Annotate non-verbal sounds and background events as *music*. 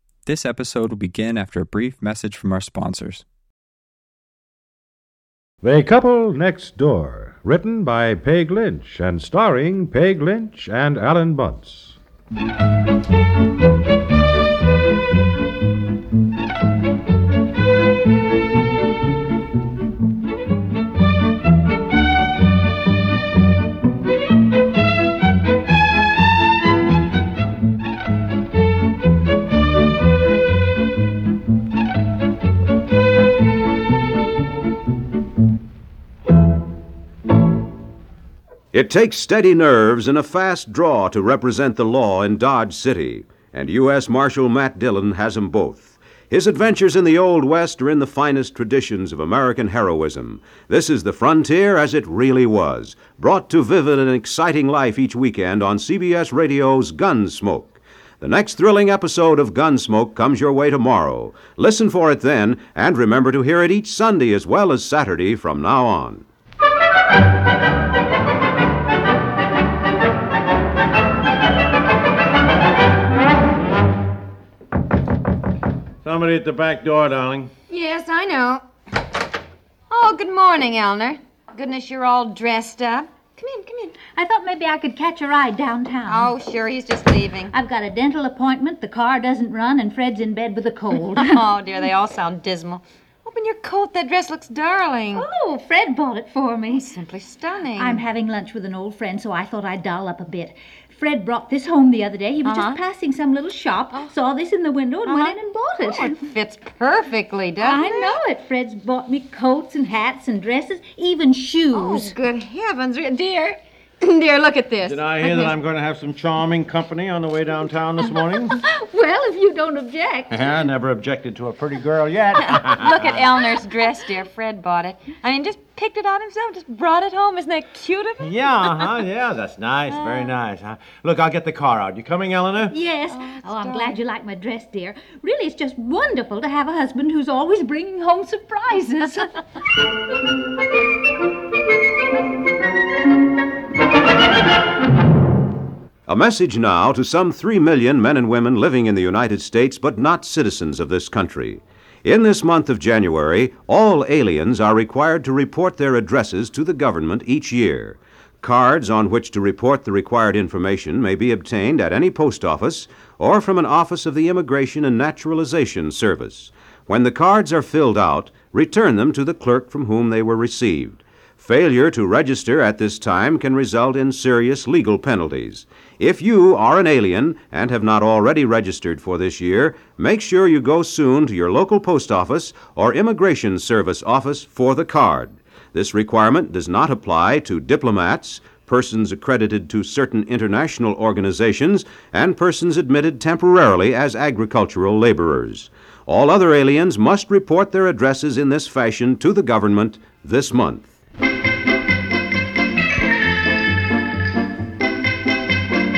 This episode will begin after a brief message from our sponsors. The Couple Next Door, written by Peg Lynch and starring Peg Lynch and Alan Bunce. It takes steady nerves and a fast draw to represent the law in Dodge City, and U.S. Marshal Matt Dillon has 'em both. His adventures in the Old West are in the finest traditions of American heroism. This is the frontier as it really was, brought to vivid and exciting life each weekend on CBS Radio's Gunsmoke. The next thrilling episode of Gunsmoke comes your way tomorrow. Listen for it then, and remember to hear it each Sunday as well as Saturday from now on. Somebody at the back door, darling. Yes, I know. Oh, good morning, Elner. Goodness, you're all dressed up. Come in, come in. I thought maybe I could catch a ride downtown. Oh, sure, he's just leaving. I've got a dental appointment, the car doesn't run, and Fred's in bed with a *laughs* cold. Oh, dear, they all sound dismal. Open your coat. That dress looks darling. oh, Fred bought it for me. Simply stunning. I'm having lunch with an old friend, so I thought I'd doll up a bit. Fred brought this home the other day. He was Uh-huh. just passing some little shop, saw this in the window, and went in and bought it. Oh, it fits perfectly, doesn't I it? know it. Fred's bought me coats and hats and dresses, even shoes. Oh, good heavens, re- dear. *clears throat* dear, look at this. Did I hear that I'm going to have some charming company on the way downtown this *laughs* morning? Well, if you don't *laughs* object. I Uh-huh, never objected to a pretty girl *laughs* yet. Look at Elner's dress, dear. Fred bought it. I mean, just picked it out himself, just brought it home. Isn't that cute of him? yeah, huh? Yeah, that's nice. Very nice. Huh? Look, I'll get the car out. You coming, Eleanor? Yes. Oh, I'm glad you like my dress, dear. Really, it's just wonderful to have a husband who's always bringing *laughs* home surprises. *laughs* A message now to some 3 million men and women living in the United States but not citizens of this country. In this month of January, all aliens are required to report their addresses to the government each year. Cards on which to report the required information may be obtained at any post office or from an office of the Immigration and Naturalization Service. When the cards are filled out, return them to the clerk from whom they were received. Failure to register at this time can result in serious legal penalties. If you are an alien and have not already registered for this year, make sure you go soon to your local post office or Immigration Service office for the card. This requirement does not apply to diplomats, persons accredited to certain international organizations, and persons admitted temporarily as agricultural laborers. All other aliens must report their addresses in this fashion to the government this month.